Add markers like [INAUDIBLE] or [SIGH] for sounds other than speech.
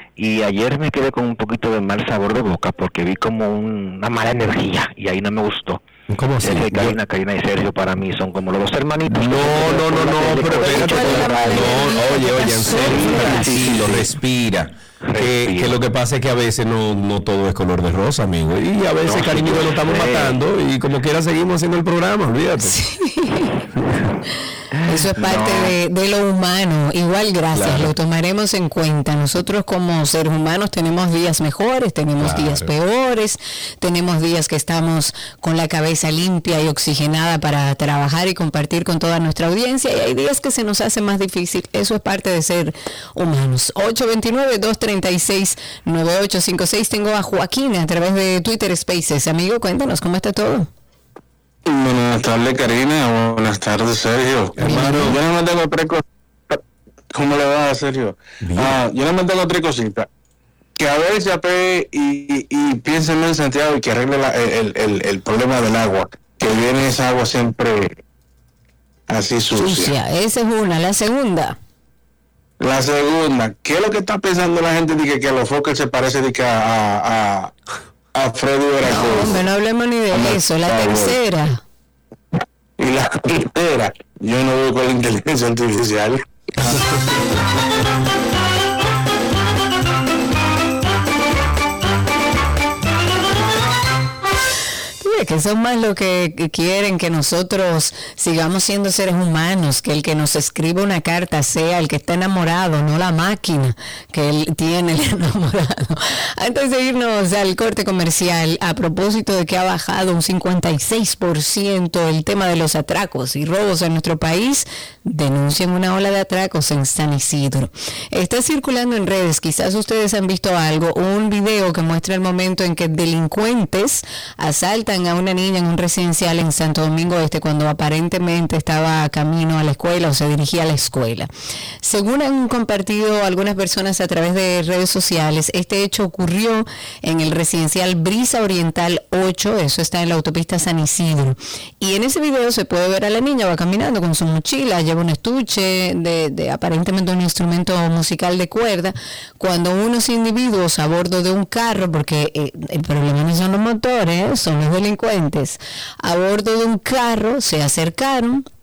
Y ayer me quedé con un poquito de mal sabor de boca porque vi como una mala energía y ahí no me gustó. ¿Cómo así? Karina, Karina y Sergio para mí son como los dos hermanitos. No, no, no, no, pero. No, oye, oye, en serio, respira. Que, que, lo que pasa es que a veces no, no todo es color de rosa, amigo. Y a veces, cariño, lo estamos matando y como quiera seguimos haciendo el programa, olvídate. Eso es parte de, lo humano. Igual, gracias, lo tomaremos en cuenta. Nosotros como seres humanos tenemos días mejores, tenemos días peores, tenemos días que estamos con la cabeza limpia y oxigenada para trabajar y compartir con toda nuestra audiencia y hay días que se nos hace más difícil. Eso es parte de ser humanos. 829-236-9856. Tengo a Joaquín a través de Twitter Spaces. Amigo, cuéntanos cómo está todo. Buenas tardes, Karina. Buenas tardes, Sergio. Hermano, yo no me tengo tres cositas. ¿Cómo le va, Sergio? Ah, yo no me tengo tres cositas. Que a ver AP y, y piénsenme en Santiago y que arregle el, el, el, problema del agua. Que viene esa agua siempre así sucia. Sucia, esa es una. La segunda. La segunda, ¿qué es lo que está pensando la gente de que, que a los Fokker se parece de que a, a a Freddy Veracruz. No, no hablemos ni de eso. La tercera. Y la tercera, yo no veo con la inteligencia artificial. [LAUGHS] que son más lo que quieren que nosotros sigamos siendo seres humanos, que el que nos escriba una carta sea el que está enamorado, no la máquina que él tiene el [LAUGHS] enamorado. Antes de irnos al corte comercial, a propósito de que ha bajado un 56% el tema de los atracos y robos en nuestro país, denuncian una ola de atracos en San Isidro. Está circulando en redes, quizás ustedes han visto algo, un video que muestra el momento en que delincuentes asaltan a una niña en un residencial en Santo Domingo Este cuando aparentemente estaba camino a la escuela o se dirigía a la escuela. Según han compartido algunas personas a través de redes sociales, este hecho ocurrió en el residencial Brisa Oriental 8, eso está en la autopista San Isidro. Y en ese video se puede ver a la niña, va caminando con su mochila, lleva un estuche de, aparentemente un instrumento musical de cuerda, cuando unos individuos a bordo de un carro, porque eh, el problema no son los motores, son los delincuentes, a bordo de un carro se acercaron